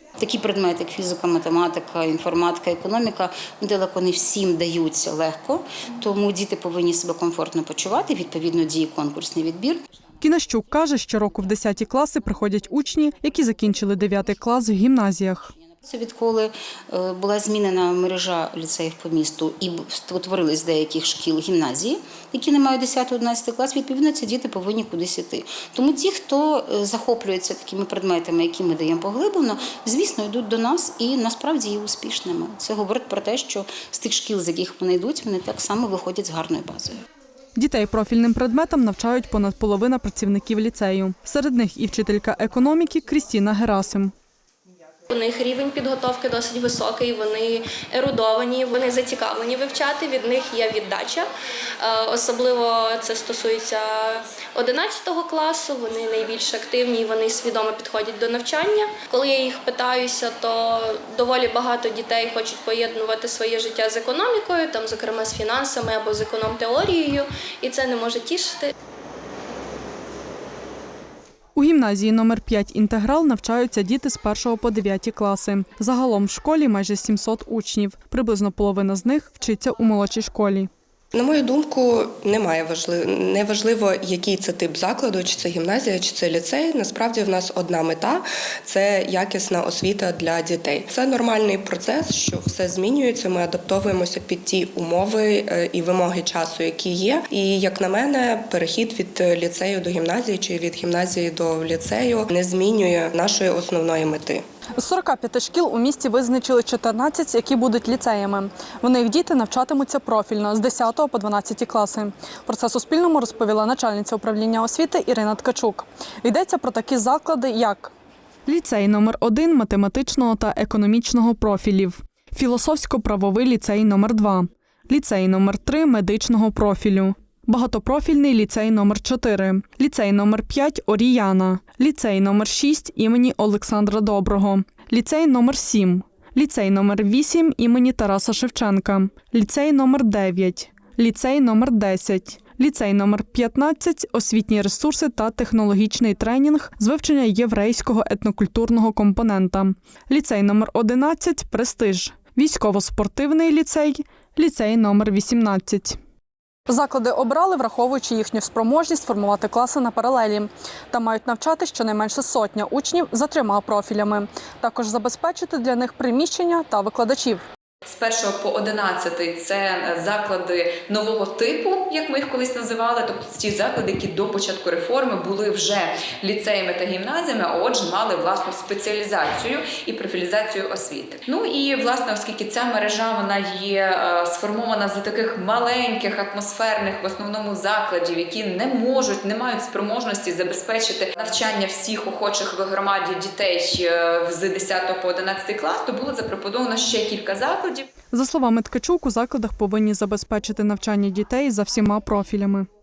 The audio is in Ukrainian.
Такі предмети, як фізика, математика, інформатика, економіка, далеко не всім даються легко, тому діти повинні себе комфортно почувати. Відповідно, діє конкурсний відбір. Кінащук каже, що року в 10 класи приходять учні, які закінчили 9 клас в гімназіях. Це відколи е, була змінена мережа ліцеїв по місту і утворились деяких шкіл гімназії, які не мають 10-11 клас, відповідно, ці діти повинні кудись іти. Тому ті, хто е, захоплюється такими предметами, які ми даємо поглиблено, звісно, йдуть до нас і насправді є успішними. Це говорить про те, що з тих шкіл, з яких вони йдуть, вони так само виходять з гарною базою. Дітей профільним предметам навчають понад половина працівників ліцею. Серед них і вчителька економіки Крістіна Герасим. У них рівень підготовки досить високий, вони ерудовані, вони зацікавлені вивчати, від них є віддача. Е, Особливо це стосується 11 класу, вони найбільш активні, вони свідомо підходять до навчання. Коли я їх питаюся, то доволі багато дітей хочуть поєднувати своє життя з економікою, там, зокрема з фінансами або з економ-теорією, і це не може тішити. У гімназії номер 5 інтеграл навчаються діти з 1 по 9 класи. Загалом в школі майже 700 учнів. Приблизно половина з них вчиться у молодшій школі. На мою думку, немає важливо не важливо, який це тип закладу, чи це гімназія, чи це ліцей. Насправді в нас одна мета це якісна освіта для дітей. Це нормальний процес, що все змінюється. Ми адаптовуємося під ті умови е, і вимоги часу, які є. І як на мене, перехід від ліцею до гімназії чи від гімназії до ліцею не змінює нашої основної мети. З 45 шкіл у місті визначили 14, які будуть ліцеями. В них діти навчатимуться профільно з 10 по 12 класи. Про це Суспільному розповіла начальниця управління освіти Ірина Ткачук. Йдеться про такі заклади, як ліцей номер 1 математичного та економічного профілів, філософсько-правовий ліцей номер 2 ліцей номер 3 медичного профілю. Багатопрофільний ліцей номер 4 ліцей номер 5 Оріяна, ліцей номер 6 імені Олександра Доброго, ліцей номер 7 ліцей номер 8 імені Тараса Шевченка, ліцей номер 9 ліцей номер 10 ліцей номер 15 освітні ресурси та технологічний тренінг з вивчення єврейського етнокультурного компонента, ліцей номер 11 престиж, військово-спортивний ліцей, ліцей номер 18. Заклади обрали, враховуючи їхню спроможність формувати класи на паралелі. та мають навчати щонайменше сотня учнів за трьома профілями. Також забезпечити для них приміщення та викладачів. З 1 по 11 це е, заклади нового типу, як ми їх колись називали, тобто ті заклади, які до початку реформи були вже ліцеями та гімназіями, а отже, мали власну спеціалізацію і профілізацію освіти. Ну і власне, оскільки ця мережа вона є е, сформована з таких маленьких атмосферних в основному закладів, які не можуть, не мають спроможності забезпечити навчання всіх охочих в громаді дітей е, з 10 по 11 клас, то було запропоновано ще кілька закладів. За словами Ткачук, у закладах повинні забезпечити навчання дітей за всіма профілями.